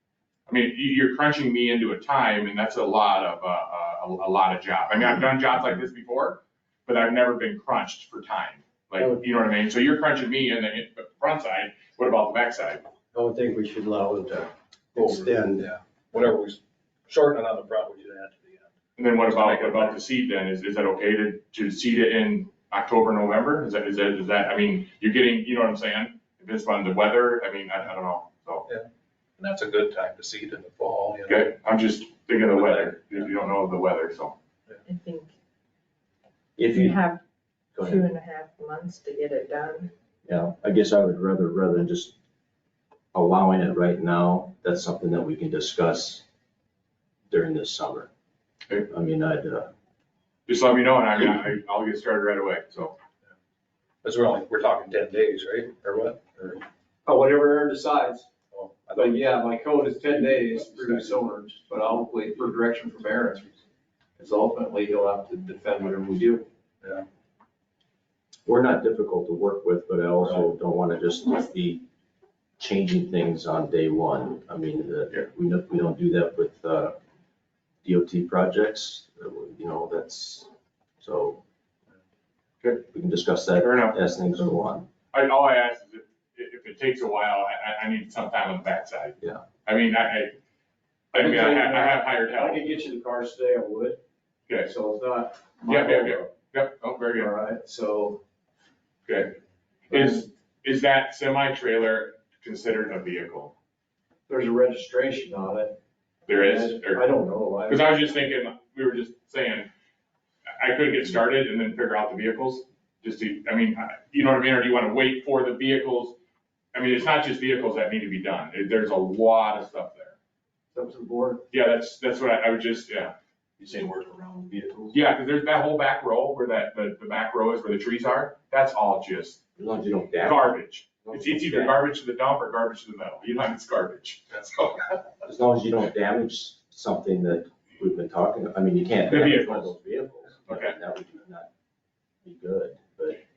I mean, you, you're crunching me into a time and that's a lot of, uh, uh, a, a lot of job. I mean, I've done jobs like this before, but I've never been crunched for time. Like, you know what I mean? So you're crunching me in the, in the front side, what about the back side? I would think we should allow it to Over. extend. Yeah. Whatever we, s- shorten it on the property to add to the end. And then what about, what about the seed then? Is, is that okay to, to seed it in October, November? Is that, is that, is that, I mean, you're getting, you know what I'm saying? If it's on the weather, I mean, I, I don't know, so. And that's a good time to seed in the fall, you know. Okay, I'm just thinking of the weather, if you don't know of the weather, so. I think if you you, have go two ahead. and a half months to get it done. Yeah, I guess I would rather, rather than just allowing it right now, that's something that we can discuss during this summer. Okay. I mean, I'd, uh, Just let me know and I, I- I'll get started right away, so. Because we're only, we're talking ten days, right? Or what? Or, Oh, whatever Aaron decides. oh, I thought But yeah, my code is ten days for new owners, but I'll wait for direction from Aaron. Because ultimately, he'll have to defend whatever we do. we're not difficult to work with, but I also don't want to just be changing things on day one. I mean, uh, Yeah. we don't, we don't do that with uh, DOT projects, uh, you know, that's, so. Good. We can discuss that Fair enough. as things go on. I, all I ask is if, if it takes a while, I, I, I need some time on the backside. Yeah. I mean, I, I, I mean, I have, I have hired If I help. could get you the cars today, I would. Okay, So it's not. yeah, yeah, yeah, yep, oh, very All good. right, so. Okay. Is, is that semi-trailer considered a vehicle? There's a registration on it. There is, or- I don't know. I- cause I was just thinking, we were just saying, I I could get started and then figure out the vehicles, just to, I mean, I- you know what I mean, or do you wanna wait for the vehicles? I mean, it's not just vehicles that need to be done, There- there's a lot of stuff there. It's up to the board. Yeah, that's, that's what I, I would just, yeah, You say work around vehicles. yeah, because there's that whole back row where that, the, the back row is where the trees are, that's all just As long as you don't dab. garbage. as long as It's, you it's don't either dab- garbage to the dump or garbage to the metal, you know, it's garbage, that's all. As long as you don't damage something that we've been talking, I mean, you can't. The damage one of those Vehicles. Okay. That would not be good, but.